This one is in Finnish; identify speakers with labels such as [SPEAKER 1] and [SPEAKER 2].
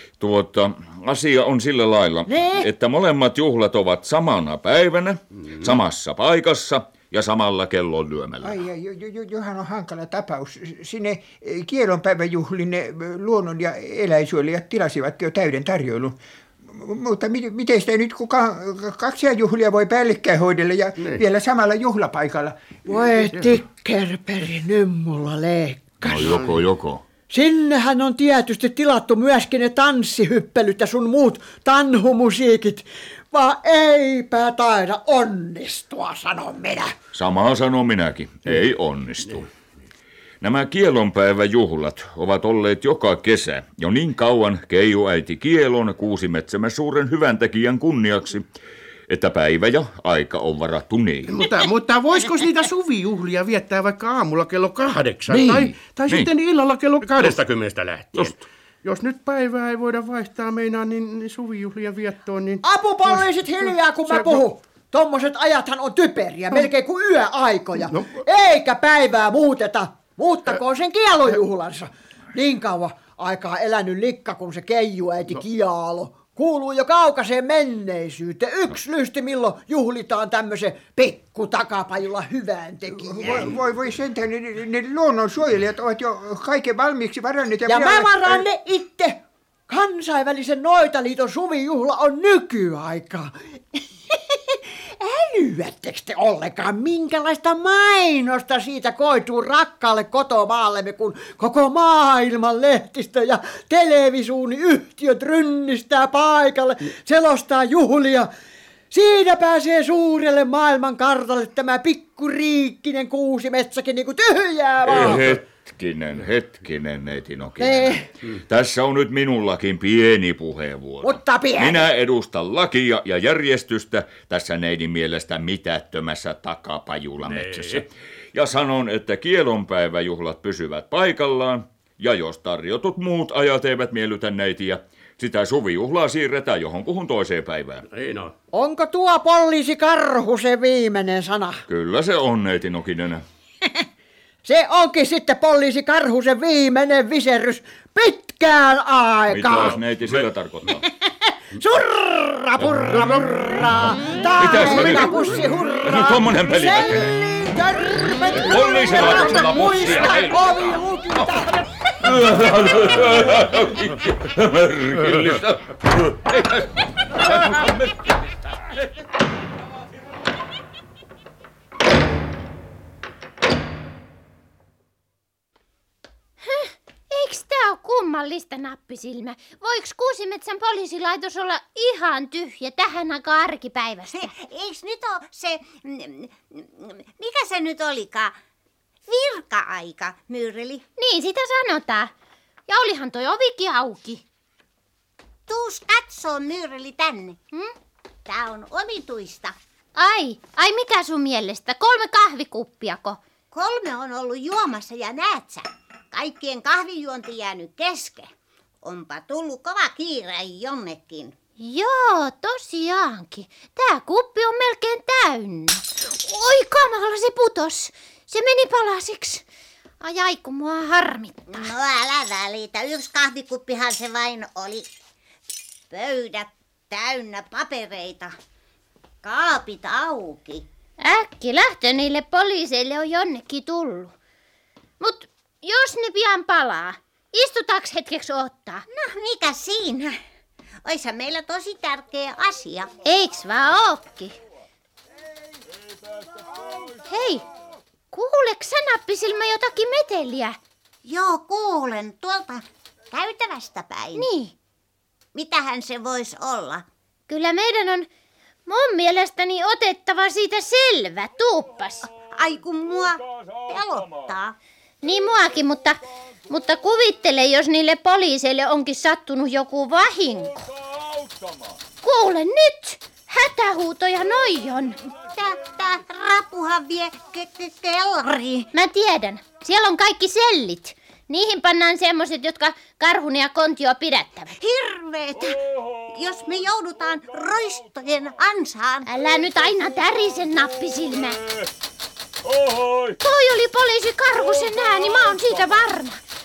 [SPEAKER 1] Tuota, asia on sillä lailla,
[SPEAKER 2] Ne?
[SPEAKER 1] että molemmat juhlat ovat samana päivänä, samassa paikassa ja samalla No kellonlyömällä.
[SPEAKER 3] Ai, ai, jo, jo, jo, johan on hankala tapaus. Sinne eh, kielonpäiväjuhliin ne eh, luonnon- ja eläinsuojelijat tilasivat jo täyden tarjoilun. M- Mutta mi- miten sitä nyt, kun ka- kaksi juhlia voi päällekkäin hoidella ja
[SPEAKER 4] Niin.
[SPEAKER 3] vielä samalla juhlapaikalla?
[SPEAKER 4] Voi tikkerperi, nyt mulla leikkas.
[SPEAKER 1] No joko, joko.
[SPEAKER 4] Sinnehän on tietysti tilattu myöskin ne tanssihyppelyt ja sun muut tanhumusiikit. Vaan eipä taida onnistua, sanon minä.
[SPEAKER 1] Samaa sanon minäkin. Ei onnistu. Nämä kielonpäiväjuhlat ovat olleet joka kesä jo niin kauan keijuäiti Kielon kuusimetsämme suuren hyvän tekijän kunniaksi, että päivä ja aika on varattu niin.
[SPEAKER 2] Mutta, mutta voisiko niitä suvijuhlia viettää vaikka aamulla kello kahdeksan
[SPEAKER 1] Niin.
[SPEAKER 2] tai, tai
[SPEAKER 1] Niin.
[SPEAKER 2] sitten illalla kello 20 lähtien? Just. Jos nyt päivää ei voida vaihtaa meinaan, niin, niin suvijuhlien viettoon, niin...
[SPEAKER 4] Apupoliisit hiljaa, kun mä
[SPEAKER 2] Se-
[SPEAKER 4] puhun. Tommoset ajathan on typeriä, melkein kuin yöaikoja. Eikä päivää muuteta. Muuttakoon sen kielojuhlansa. Niin kauan aikaa elänyt likka, kun se keijuäiti kiaalo. Kuuluu jo kaukaiseen menneisyyteen. Yksi lysti, milloin juhlitaan tämmöisen pikku takapajulla hyvään
[SPEAKER 3] Voi,
[SPEAKER 4] tekijään.
[SPEAKER 3] voi, voi sentään, ne, ne- ne luonnonsuojelijat ovat jo kaiken valmiiksi varanneet.
[SPEAKER 4] Ja
[SPEAKER 3] minä
[SPEAKER 4] mä
[SPEAKER 3] olen-
[SPEAKER 4] varaan ne itse. Kansainvälisen Noitaliiton suvijuhla on nykyaikaa. Älyättekö te ollenkaan, minkälaista mainosta siitä koituu rakkaalle kotomaallemme, kun koko maailman lehtistö ja televisioyhtiöt rynnistää paikalle, selostaa juhlia. Siinä pääsee suurelle maailmankartalle tämä pikkuriikkinen kuusi metsäkin niinku tyhjää vaan. Niin,
[SPEAKER 1] Hetkinen, hetkinen, neiti Nokinen. Tässä on nyt minullakin pieni puheenvuoro.
[SPEAKER 4] Mutta pieni.
[SPEAKER 1] Minä edustan lakia ja järjestystä tässä neidin mielestä mitättömässä takapajulametsessä. Ja sanon, että kielonpäiväjuhlat pysyvät paikallaan, ja jos tarjotut muut ajat eivät miellytä neitiä, sitä suvijuhlaa siirretään johonkuhun toiseen päivään.
[SPEAKER 2] Ei no.
[SPEAKER 4] Onko tuo poliisi karhu se viimeinen sana?
[SPEAKER 1] Kyllä se on, neiti Nokinen.
[SPEAKER 4] Se onkin sitten poliisi karhu se viimeinen viserys pitkään aikaa.
[SPEAKER 1] Mitäs neiti sillä tarkoittaa?
[SPEAKER 4] Surra, purra, murraa. Taivina, pussi, hurraa.
[SPEAKER 1] Tuommoinen peli.
[SPEAKER 4] Sellin, törpet,
[SPEAKER 1] Poliisilaitoksella pussia.
[SPEAKER 4] Muista, ovi lukita.
[SPEAKER 1] Merkillistä.
[SPEAKER 5] Höh, eiks tää oo kummallista nappisilmä? Voiks Kuusimetsän poliisilaitos olla ihan tyhjä tähän aikaan arkipäivästä?
[SPEAKER 6] Eiks nyt oo se... mm, mm, mm, Mikä se nyt olikaan? Virka-aika, myyreli.
[SPEAKER 5] Niin sitä sanotaan. Ja olihan toi ovikin auki.
[SPEAKER 6] Tuus katsoo myyreli tänne. Hmm? Tää on omituista.
[SPEAKER 5] Ai, ai mikä sun mielestä? Kolme kahvikuppiako?
[SPEAKER 6] Kolme on ollut juomassa ja näet sä. Kaikkien kahvijuonti jäänyt kesken. Onpa tullut kova kiire jonnekin.
[SPEAKER 5] Joo, tosiaankin. Tää kuppi on melkein täynnä. Oi kamala se putos. Se meni palasiksi. Ai ai, kun mua harmittaa.
[SPEAKER 6] No älä välitä, yksi kahvikuppihan se vain oli. Pöydät täynnä papereita. Kaapit auki.
[SPEAKER 5] Äkki lähtö niille poliiseille on jonnekin tullut. Mut jos ne pian palaa, istutaanko hetkeksi odottaa?
[SPEAKER 6] No mikä siinä? Oisa meillä tosi tärkeä asia.
[SPEAKER 5] Eiks vaan ookki? Hei, kuuleks sä nappisilmä jotakin meteliä?
[SPEAKER 6] Joo, kuulen. Tuolta käytävästä päin.
[SPEAKER 5] Niin.
[SPEAKER 6] Mitähän se voisi olla?
[SPEAKER 5] Kyllä meidän on mun mielestäni otettava siitä selvä. Tuuppas.
[SPEAKER 6] Ai kun mua pelottaa.
[SPEAKER 5] Niin muakin, mutta, mutta kuvittele, jos niille poliiseille onkin sattunut joku vahinko. Kuule nyt! Hätähuutoja noijon.
[SPEAKER 6] Tää, tää rapuhan vie ke- ke- kellariin.
[SPEAKER 5] Mä tiedän. Siellä on kaikki sellit. Niihin pannaan semmoset, jotka karhun ja kontio pidättävät.
[SPEAKER 6] Hirveetä! Jos me joudutaan roistojen ansaan.
[SPEAKER 5] Älä nyt aina tärisen nappisilmä. Toi oli poliisi Karhusen ääni, mä oon siitä varma.